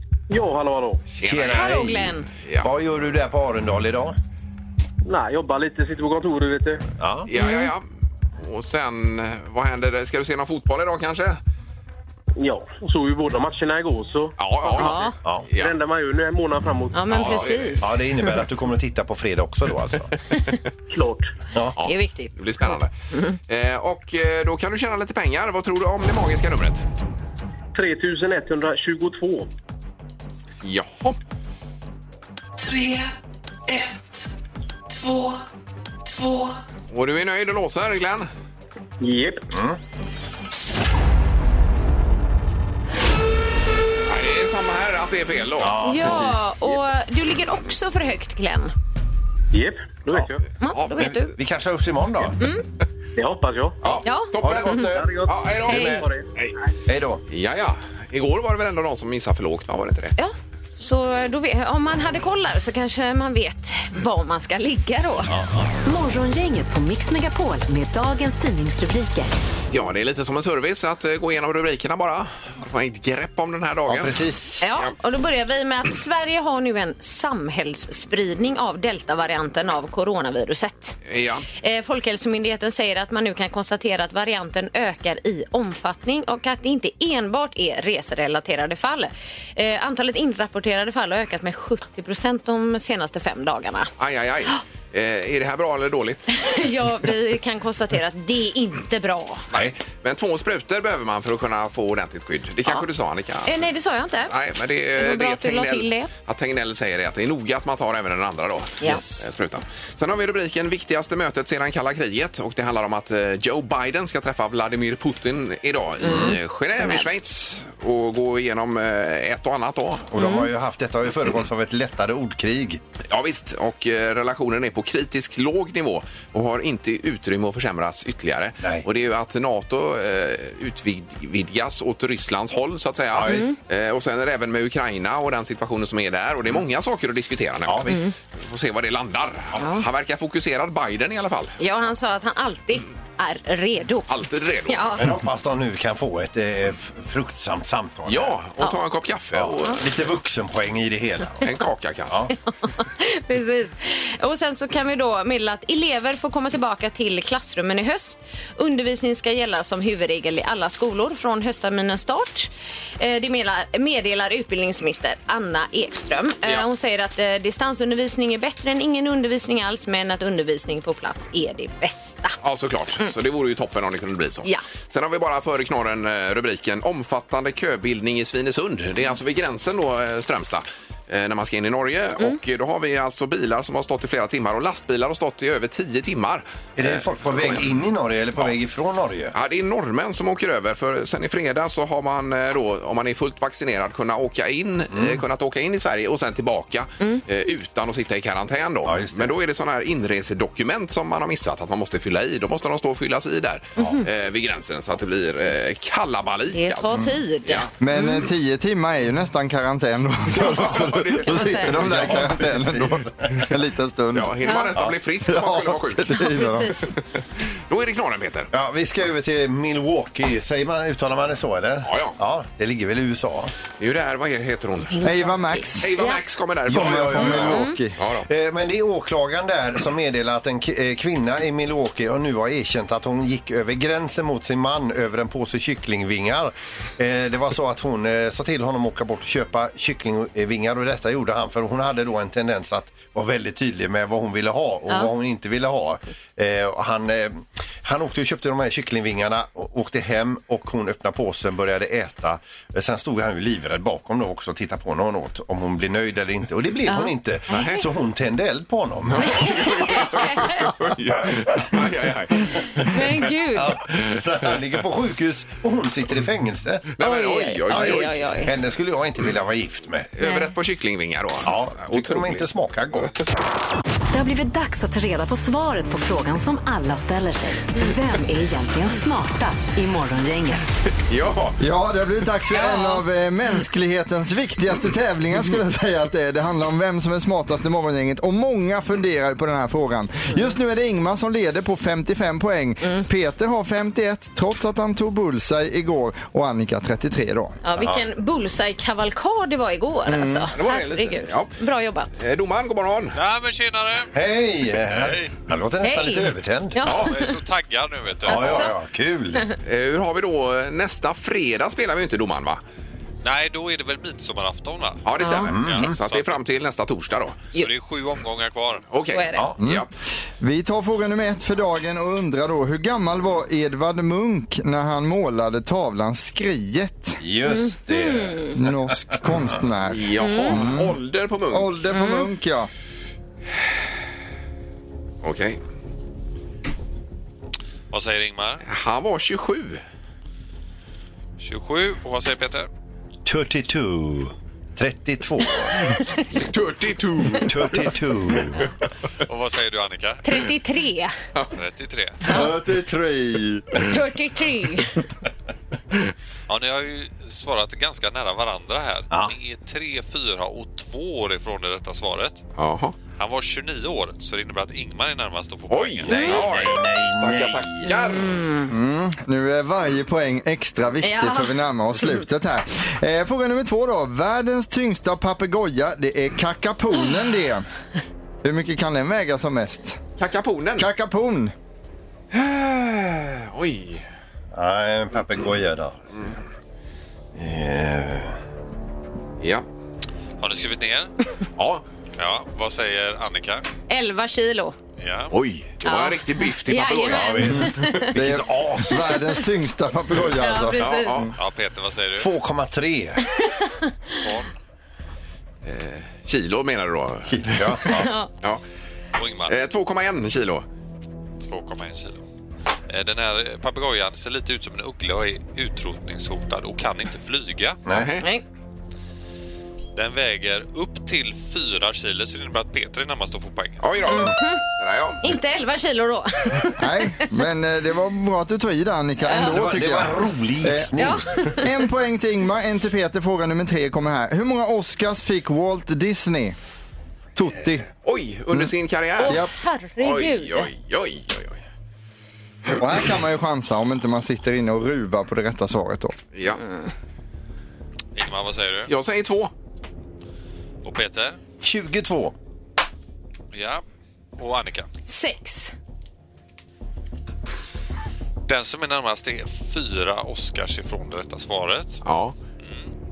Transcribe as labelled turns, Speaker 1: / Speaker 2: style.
Speaker 1: Ja, hallå, hallå.
Speaker 2: Tjena.
Speaker 3: Hallå,
Speaker 2: hej.
Speaker 3: Glenn.
Speaker 2: Vad gör du där på Arendal idag?
Speaker 1: Nej, jobbar lite, sitter på kontoret lite.
Speaker 2: Ja.
Speaker 4: Ja, ja, ja. Och sen, eh, vad händer? det? Ska du se någon fotboll idag kanske?
Speaker 1: Ja, såg ju båda matcherna igår så.
Speaker 4: Ja,
Speaker 3: Ja.
Speaker 2: Ja.
Speaker 4: ja.
Speaker 1: Det
Speaker 4: ja.
Speaker 1: enda man gör nu är en månad framåt.
Speaker 3: Ja, men
Speaker 4: Ja,
Speaker 3: precis.
Speaker 2: ja, det innebär att du kommer att titta på fredag också då alltså.
Speaker 1: Klart.
Speaker 2: Ja.
Speaker 3: Det är viktigt.
Speaker 4: Det blir spännande. Eh, och eh, då kan du tjäna lite pengar. Vad tror du om det magiska numret?
Speaker 1: 3122.
Speaker 4: Jaha.
Speaker 5: 3, 1, 2, 2,
Speaker 4: Och du är nöjd och låser, Glenn? Mm.
Speaker 1: Japp.
Speaker 4: Nej, det är samma här, att det är fel då.
Speaker 3: Ja, och du ligger också för högt, Glenn.
Speaker 1: Japp, då vet jag.
Speaker 3: Ja, då vet du. Mm.
Speaker 2: Vi kanske hörs imorgon då.
Speaker 1: Det hoppas jag.
Speaker 4: Ja,
Speaker 3: Ja.
Speaker 2: Ha
Speaker 4: Toppen.
Speaker 2: det gott nu.
Speaker 1: gott.
Speaker 4: Ja, hej då.
Speaker 3: Hej.
Speaker 1: Ha det.
Speaker 2: Hej då.
Speaker 4: Ja, ja. Igår var det väl ändå någon som missade för lågt, va? Var det inte det?
Speaker 3: Ja, så då vet, om man hade koll där så kanske man vet var man ska ligga då.
Speaker 6: Morgongänget på Mix Megapol med dagens tidningsrubriker.
Speaker 4: Ja, det är lite som en service att eh, gå igenom rubrikerna bara. Man får ett grepp om den här dagen.
Speaker 2: Ja, precis.
Speaker 3: Ja, och då börjar vi med att Sverige har nu en samhällsspridning av deltavarianten av coronaviruset.
Speaker 4: Ja.
Speaker 3: Eh, Folkhälsomyndigheten säger att man nu kan konstatera att varianten ökar i omfattning och att det inte enbart är reserelaterade fall. Eh, Antalet inrapporterade fall har ökat med 70 procent de senaste fem dagarna.
Speaker 4: Aj, aj, aj. Eh, är det här bra eller dåligt?
Speaker 3: Ja, vi kan konstatera att det är inte bra.
Speaker 4: Nej. Men två sprutor behöver man för att kunna få ordentligt skydd. Det kanske du sa, Annika?
Speaker 3: Eh, nej, det sa jag inte.
Speaker 4: Nej, men det,
Speaker 3: Det var bra att du la
Speaker 4: Tegnell-
Speaker 3: till det.
Speaker 4: Att Tegnell säger det, att det är noga att man tar även den andra då.
Speaker 3: Ja.
Speaker 4: eh, Sprutan. Sen har vi rubriken Viktigaste mötet sedan kalla kriget och det handlar om att eh, Joe Biden ska träffa Vladimir Putin idag
Speaker 3: Mm.
Speaker 4: i eh, Genève i Schweiz och gå igenom eh, ett och annat då.
Speaker 2: Och de har
Speaker 3: Mm.
Speaker 2: ju haft, detta har ju föregåtts av ett lättare ordkrig.
Speaker 4: Ja visst, och eh, relationen är på kritisk låg nivå och har inte utrymme att försämras ytterligare.
Speaker 2: Nej.
Speaker 4: Och det är ju att NATO eh, utvidgas åt Rysslands håll så att säga. Eh, och sen är det även med Ukraina och den situationen som är där. Och det är många saker att diskutera nu. Mm. Ja, visst. Vi får se var det landar. Han verkar fokuserad, Biden i alla fall.
Speaker 3: Ja, han sa att han alltid är redo.
Speaker 4: Alltid redo.
Speaker 3: Ja,
Speaker 2: Men hoppas de nu kan få ett eh, f- fruktsamt samtal.
Speaker 4: Ja, och ta en kopp kaffe och
Speaker 2: Lite vuxenpoäng i det hela.
Speaker 4: en kaka kanske.
Speaker 2: Ja.
Speaker 3: precis. Och sen så kan vi då meddela att elever får komma tillbaka till klassrummen i höst. Undervisning ska gälla som huvudregel i alla skolor från höstterminens start. Eh, Det meddelar, meddelar utbildningsminister Anna Ekström. Eh,
Speaker 4: Ja.
Speaker 3: Hon säger att eh, distansundervisning är bättre än ingen undervisning alls, men att undervisning på plats är det bästa.
Speaker 4: Ja, såklart. Så det vore ju toppen om det kunde bli så.
Speaker 3: Ja.
Speaker 4: Sen har vi bara före knorren eh, rubriken Omfattande köbildning i Svinesund. Det är alltså vid gränsen då, eh, Strömstad, eh, när man ska in i Norge. Och eh, då har vi alltså bilar som har stått i flera timmar och lastbilar har stått i över tio timmar. Eh,
Speaker 2: Är det folk på väg in i Norge eller på väg ifrån Norge?
Speaker 4: Ja, det är norrmän som åker över för sen i fredag så har man eh, då, om man är fullt vaccinerad, kunnat åka in,
Speaker 2: Mm.
Speaker 4: eh, kunnat åka in i Sverige och sen tillbaka
Speaker 3: Mm.
Speaker 4: eh, utan att sitta i karantän då.
Speaker 2: Ja, just det.
Speaker 4: Men då är det sådana här inresedokument som man har missat att man måste fylla i. Då måste de stå och fyllas i där
Speaker 3: Mm-hmm.
Speaker 4: eh, vid gränsen så att det blir eh, kalabalik.
Speaker 3: Det tar tid.
Speaker 4: Ja.
Speaker 7: Men
Speaker 3: Mm.
Speaker 7: eh, tio timmar är ju nästan karantän då. så då, då sitter de där i karantänen då en liten stund.
Speaker 4: Ja, hinner man nästan bli frisk om man skulle vara sjuk.
Speaker 7: det gillar de.
Speaker 3: Precis.
Speaker 4: Då är det knorren, Peter.
Speaker 2: Ja, vi ska över till Milwaukee. Säger man, uttalar man det så eller?
Speaker 4: Ja, ja.
Speaker 2: det ligger väl i USA.
Speaker 4: Det är ju det här, vad heter hon?
Speaker 7: Eva Max.
Speaker 4: Eva Max kommer därifrån.
Speaker 2: Ja, ja, ja,
Speaker 7: Från
Speaker 2: ja.
Speaker 7: Milwaukee.
Speaker 4: Ja, då.
Speaker 2: Eh, Men det är åklagaren där som meddelar att en k- eh, kvinna i Milwaukee har nu har erkänt att hon gick över gränsen mot sin man över en påse kycklingvingar. Eh, Det var så att hon eh, sa till honom att åka bort och köpa kycklingvingar och detta gjorde han för hon hade då en tendens att vara väldigt tydlig med vad hon ville ha och vad hon inte ville ha. Eh, och Han eh, Han åkte och köpte de här kycklingvingarna, och åkte hem och hon öppnade påsen, började äta. Eh, Sen stod han ju livrädd bakom då också och tittade på när hon åt, om hon blev nöjd eller inte. Och det blev hon inte. Så hon tände eld på honom.
Speaker 4: Oj, aj, aj, aj.
Speaker 3: Men gud.
Speaker 2: Ja, så han ligger på sjukhus och hon sitter i fängelse.
Speaker 4: Nej, men oj, oj, oj.
Speaker 3: oj, oj, oj.
Speaker 2: Henne skulle jag inte vilja vara gift med.
Speaker 4: Överrätt på kycklingvingar då.
Speaker 2: Ja, tyckte de inte smakar gott.
Speaker 6: Det har blivit dags att ta reda på svaret på frågan som alla ställer sig. Vem är egentligen smartast i Morgongänget?
Speaker 4: Ja,
Speaker 7: Ja, det har blivit dags för en av eh, mänsklighetens viktigaste tävlingar skulle jag säga att det är. Det handlar om vem som är smartast i morgongänget och många funderar på den här frågan. Just nu är det Ingmar som leder på 55 poäng.
Speaker 3: Mm.
Speaker 7: Peter har 51 trots att han tog bullseye igår och Annika 33 då.
Speaker 3: Ja, vilken bullseye-kavalkad det var igår. Alltså.
Speaker 4: det var det lite.
Speaker 3: Herregud.
Speaker 4: Ja.
Speaker 3: Bra jobbat.
Speaker 4: eh, domaren, god morgon.
Speaker 8: Nej men tjenare!
Speaker 2: Hej! Hej. Han låter nästan
Speaker 3: Hej.
Speaker 2: lite övertänd.
Speaker 3: Ja. Alltså.
Speaker 8: Jag är så taggad nu vet du.
Speaker 2: Ja, ja, ja, kul!
Speaker 4: Eh, Hur har vi då? Eh, Nästa fredag spelar vi ju inte domaren va?
Speaker 8: Nej, då är det väl midsommarafton va?
Speaker 4: Ja, det stämmer.
Speaker 8: Mm.
Speaker 4: Så att det är fram till nästa torsdag då.
Speaker 8: Så det är sju omgångar kvar.
Speaker 4: Okej.
Speaker 3: Så är det.
Speaker 4: Ja. Ja.
Speaker 7: Mm. Vi tar fråga nummer ett för dagen och undrar då hur gammal var Edvard Munch när han målade tavlan Skriet? Mm-hmm.
Speaker 2: Just det.
Speaker 7: Norsk konstnär.
Speaker 4: Jaha, Mm. ålder på Munk.
Speaker 7: Mm.
Speaker 4: Mm.
Speaker 7: Ålder på Munch ja.
Speaker 4: Okej.
Speaker 8: Vad säger Ingmar?
Speaker 4: Han var 27.
Speaker 8: 27. Och vad säger Peter?
Speaker 2: 32. 32.
Speaker 4: 32.
Speaker 2: 32.
Speaker 8: Och vad säger du Annika?
Speaker 3: 33.
Speaker 8: 33.
Speaker 7: 33.
Speaker 3: 33.
Speaker 8: Ja, ni har ju svarat ganska nära varandra här.
Speaker 2: Ja.
Speaker 8: Ni är 3, 4 och 2 år ifrån det rätta svaret.
Speaker 4: Jaha.
Speaker 8: Han var 29 år, så det innebär att Ingmar är närmast och får
Speaker 4: Oj!
Speaker 8: poängen.
Speaker 4: Nej, nej, nej. Tackar, tackar.
Speaker 7: Mm. Nu är varje poäng extra viktig
Speaker 3: Ja.
Speaker 7: för vi närmar oss slutet här. Eh, fråga nummer två då. Världens tyngsta papegoja, det är kakaponen det. Hur mycket kan den väga som mest?
Speaker 4: Kakaponen. Äh.
Speaker 7: Kakapon.
Speaker 4: Oj.
Speaker 2: Nej, en papegoja då.
Speaker 4: Ja.
Speaker 8: Har ni skrivit ner?
Speaker 4: Ja.
Speaker 8: Ja, vad säger Annika?
Speaker 3: 11 kilo.
Speaker 8: Ja.
Speaker 4: Oj, det var en riktig biff till papegojan.
Speaker 3: Jajamän.
Speaker 7: Det är världens tyngsta papegoja
Speaker 3: Ja,
Speaker 7: alltså.
Speaker 4: Ja,
Speaker 3: precis.
Speaker 4: ja.
Speaker 8: Ja, Peter, vad säger du?
Speaker 2: 2,3.
Speaker 4: Eh, Kilo menar du då?
Speaker 2: Ja.
Speaker 4: Ja.
Speaker 8: Och Ingmar?
Speaker 4: Eh, 2,1 kilo.
Speaker 8: 2,1 kilo. Eh, Den här papegojan ser lite ut som en uggla och är utrotningshotad och kan inte flyga.
Speaker 2: Nej.
Speaker 3: Nej.
Speaker 8: Den väger upp till 4 kilo så det innebär att Peter är närmast att få poängen.
Speaker 4: Oj då. Sådär ja.
Speaker 3: Inte 11 kilo då.
Speaker 7: Nej, men eh, det var bra att du tog i det Annika
Speaker 2: Det
Speaker 7: ändå
Speaker 2: var,
Speaker 7: tycker
Speaker 2: det var
Speaker 7: jag. Eh,
Speaker 2: en rolig gissning.
Speaker 3: Ja.
Speaker 7: En poäng till Ingmar, en till Peter. Fråga nummer tre kommer här. Hur många Oscars fick Walt Disney? Tutti.
Speaker 4: Oj, under sin karriär.
Speaker 7: Japp.
Speaker 3: Herregud.
Speaker 4: Oj, oj, oj, oj, oj.
Speaker 7: Och här kan man ju chansa om inte man sitter inne och ruvar på det rätta svaret då.
Speaker 4: Ja.
Speaker 8: Ingmar, vad säger du?
Speaker 4: Jag säger två.
Speaker 8: Och Peter?
Speaker 2: 22.
Speaker 8: Ja. Och Annika?
Speaker 3: 6.
Speaker 8: Den som är närmast är fyra Oscars ifrån det rätta svaret.
Speaker 4: Ja.